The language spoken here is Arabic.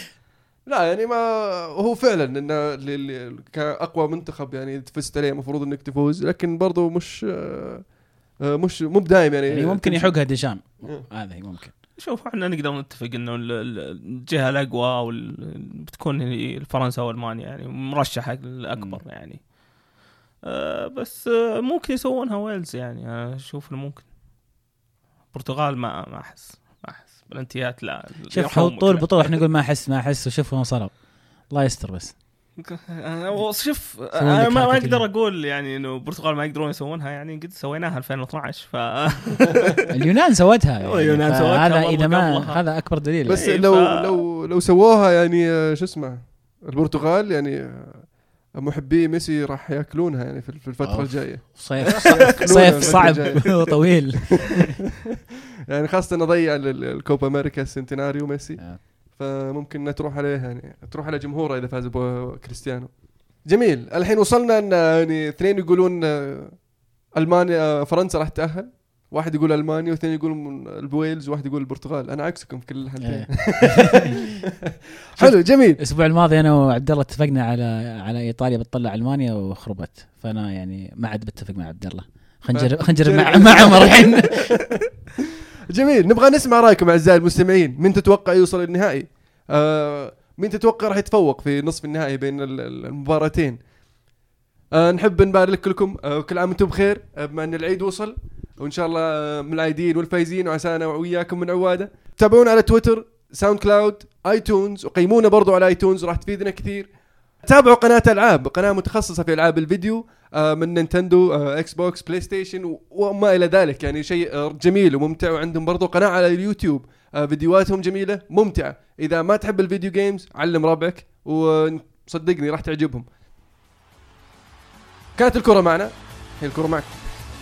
لا يعني ما هو فعلا انه كأقوى منتخب يعني فزت عليه المفروض إنك تفوز لكن برضو مش آه، آه، مش مو بدايم يعني. يعني ممكن. يحقها ديشام. إيه. هذا هي ممكن. شوف إحنا نقدر نتفق إنه ال- ال- الجهة الأقوى أو بتكون هي فرنسا وألمانيا يعني مرشحة الاكبر يعني. آه بس آه ممكن يسوونها ويلز يعني. أنا أشوف إنه ممكن. البرتغال ما ما أحس ما أحس. بلنتيات لا شوف طول. البطولة إحنا نقول ما أحس ما أحس. وشوف وين وصلوا الله يستر بس. شوف أنا ما ما أقدر. أقول يعني إنه البرتغال ما يقدرون يسوونها. يعني قد سويناها 2012 ف اليونان سوتها يعني. اليونان سوتها هذا إذا ما. هذا أكبر دليل. بس إيه، لو ف- لو لو سووها يعني آه، شو اسمه البرتغال يعني آه، محبي ميسي راح ياكلونها يعني في في الفترة أوف. الجاية. صيف صيف صعب. وطويل. يعني خاصة انه ضيع ال- ال- الكوبا أمريكا السنتيناريو ميسي. آه. فممكن انها تروح عليه يعني. تروح على جمهوره إذا فاز بكريستيانو جميل. الحين وصلنا إن يعني اثنين يقولون آه، ألمانيا آه، فرنسا راح تأهل. واحد يقول المانيا واثنين يقول من البويلز وواحد يقول البرتغال. أنا عكسكم في كل الحالتين. إيه. حلو جميل. الأسبوع الماضي أنا وعبد الله اتفقنا على على إيطاليا بتطلع ألمانيا وخربت. فأنا يعني ما عاد بتفق مع عبد الله. خلينا نجرب خلينا نجرب مع عمر الحين. جميل. نبغى نسمع رأيكم أعزائي المستمعين. مين تتوقع يوصل النهائي؟ آه مين تتوقع راح يتفوق في نصف النهائي بين ال- ال- المباراتين؟ آه نحب نبارك لكم. آه كل عام وأنتم بخير. آه بما أن العيد وصل وإن شاء الله من العايدين والفايزين وعسانا وياكم من عوادة. تابعونا على تويتر ساوند كلاود آيتونز وقيمونا برضو على آيتونز راح تفيدنا كثير. تابعوا قناة ألعاب قناة متخصصة في ألعاب الفيديو آه، من نينتندو آه، إكس بوكس بلاي ستيشن وما إلى ذلك. يعني شيء آه، جميل وممتع وعندهم برضو قناة على اليوتيوب. فيديوهاتهم جميلة ممتعة. إذا ما تحب الفيديو جيمز علم ربعك وصدقني راح تعجبهم. كانت الكرة معنا هي الكرة معك.